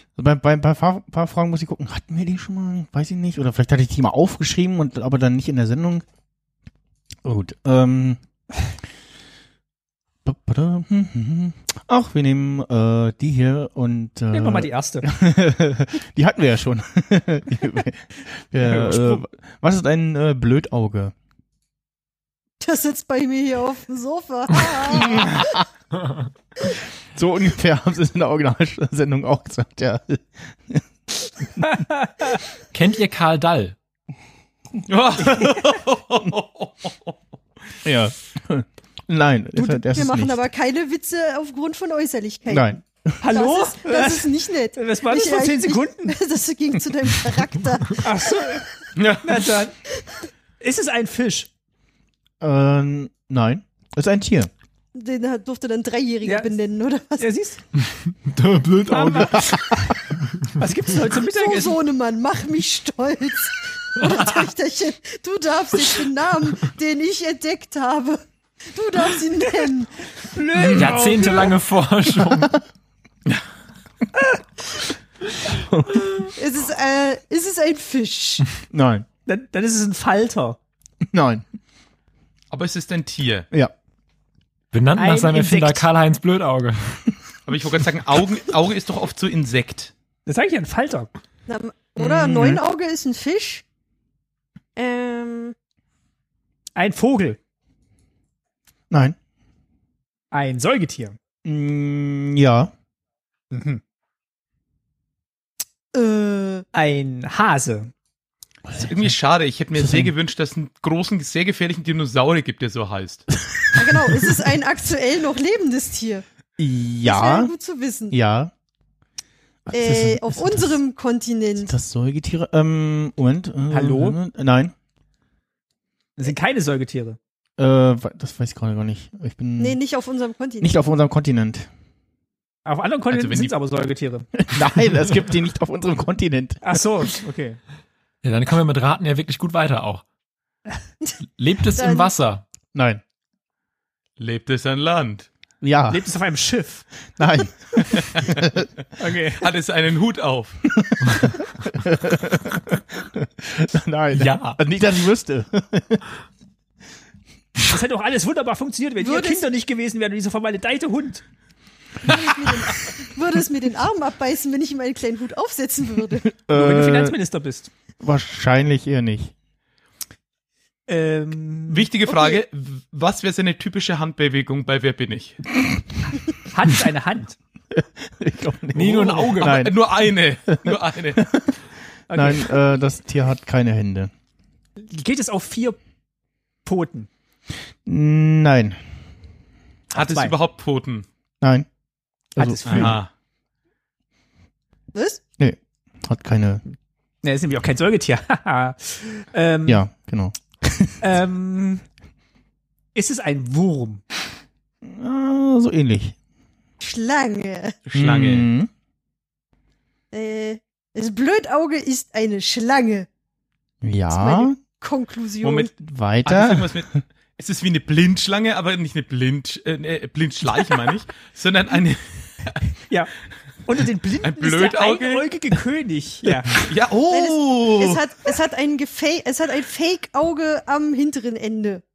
Also bei, bei, bei ein paar, paar Fragen muss ich gucken, hatten wir die schon mal? Weiß ich nicht. Oder vielleicht hatte ich die mal aufgeschrieben und aber dann nicht in der Sendung. Gut. Ähm. Ba- ba- da, hm, hm, hm. Ach, wir nehmen äh, die hier und äh, Nehmen wir mal die erste. die hatten wir ja schon. wir, äh, was ist ein äh, Blödauge? Der sitzt bei mir hier auf dem Sofa. Ah. So ungefähr haben sie es in der Originalsendung auch gesagt, ja. Kennt ihr Karl Dall? Ja. Nein, Du, das, das wir ist machen nicht. aber keine Witze aufgrund von Äußerlichkeiten. Nein. Hallo? Das ist, das ist nicht nett. Das waren Ich- vor zehn ich- Sekunden. Ich, das ging zu deinem Charakter. Ach so, ja. na dann. Ist es ein Fisch? Ähm, nein. Das ist ein Tier. Den hat- durfte dann Dreijähriger Ja. benennen, oder was? Ja, siehst Der Blödauge. Was gibt's denn heute zum So, Mittagessen? Sohnemann, mach mich stolz. Oder Töchterchen, du darfst jetzt den Namen, den ich entdeckt habe, du darfst ihn nennen. Blöd. Jahrzehntelange Forschung. Es ist, äh, es ist ein Fisch. Nein. Dann, dann ist es ein Falter. Nein. Aber es ist ein Tier. Ja. Benannt nach Ein seinem Erfinder Insekt. Karl-Heinz Blödauge. Aber ich wollte gerade sagen, Augen, Auge ist doch oft so Insekt. Das sage ich ja, ein Falter. Na, oder Mhm. ein Neunauge ist ein Fisch. Ähm, Ein Vogel. Nein. Ein Säugetier. Mm, ja. Äh, Ein Hase. Das ist irgendwie schade. Ich hätte mir sehr gewünscht, dass es einen großen, sehr gefährlichen Dinosaurier gibt, der so heißt. ja, genau, es ist ein aktuell noch lebendes Tier. Das wäre Ja, gut zu wissen. ja. Ist das Äh, ein- auf ist das- unserem Sind Kontinent. das Säugetiere? Ähm, Moment. äh, Hallo? Nein. Das sind keine Säugetiere. Äh, we- das weiß ich gerade gar nicht. Ich bin Nee, nicht auf unserem Kontinent. nicht auf unserem Kontinent. Auf anderen wenn Kontinenten die- sind es aber Säugetiere. Nein, es gibt die nicht auf unserem Kontinent. Ach so, okay. Ja, dann kommen wir mit Raten ja wirklich gut weiter auch. Lebt es Dann- im Wasser? Nein. Lebt es ein Land? Ja. Lebt es auf einem Schiff? Nein. Okay. Hat es einen Hut auf? Nein. Ja. Also Nicht, dass ich wüsste. Das hätte auch alles wunderbar funktioniert, wenn ihr Würdest- Kinder nicht gewesen wären und dieser vermaledeite Hund. Würde es mir den Arm abbeißen, wenn ich ihm einen kleinen Hut aufsetzen würde. Nur wenn du Äh, Finanzminister bist. wahrscheinlich eher nicht. Ähm, Wichtige Frage. w- Was wäre seine typische Handbewegung bei Wer bin ich? Hand ist eine Hand. Ich glaube nicht. Nee, nur ein Auge. Äh, Nein, Nur eine. Nur eine. Okay. nein äh, das Tier hat keine Hände. Geht es auf vier Poten? Nein. Hat es Zwei. überhaupt Pfoten? Ah, Nein. Hat Also- es Flügel? Aha. Was? Nee. Hat keine. Ne, ist nämlich auch kein Säugetier. Haha. ähm, Ja, genau. ähm, ist es ein Wurm? Ah, so ähnlich. Schlange. Schlange. Mhm. Äh, das Blödauge ist eine Schlange. Das ist Ja. meine Konklusion. Moment. Hat es Weiter. irgendwas mit. Es ist wie eine Blindschlange, aber nicht eine Blind, äh, ne, Blindschleiche, meine ich, sondern eine, Ja. Unter den Blinden Ein ist der Blödauge? einäugige König. Ja. ja, oh! Es hat, es hat ein, Gefa- es hat ein Fake-Auge am hinteren Ende,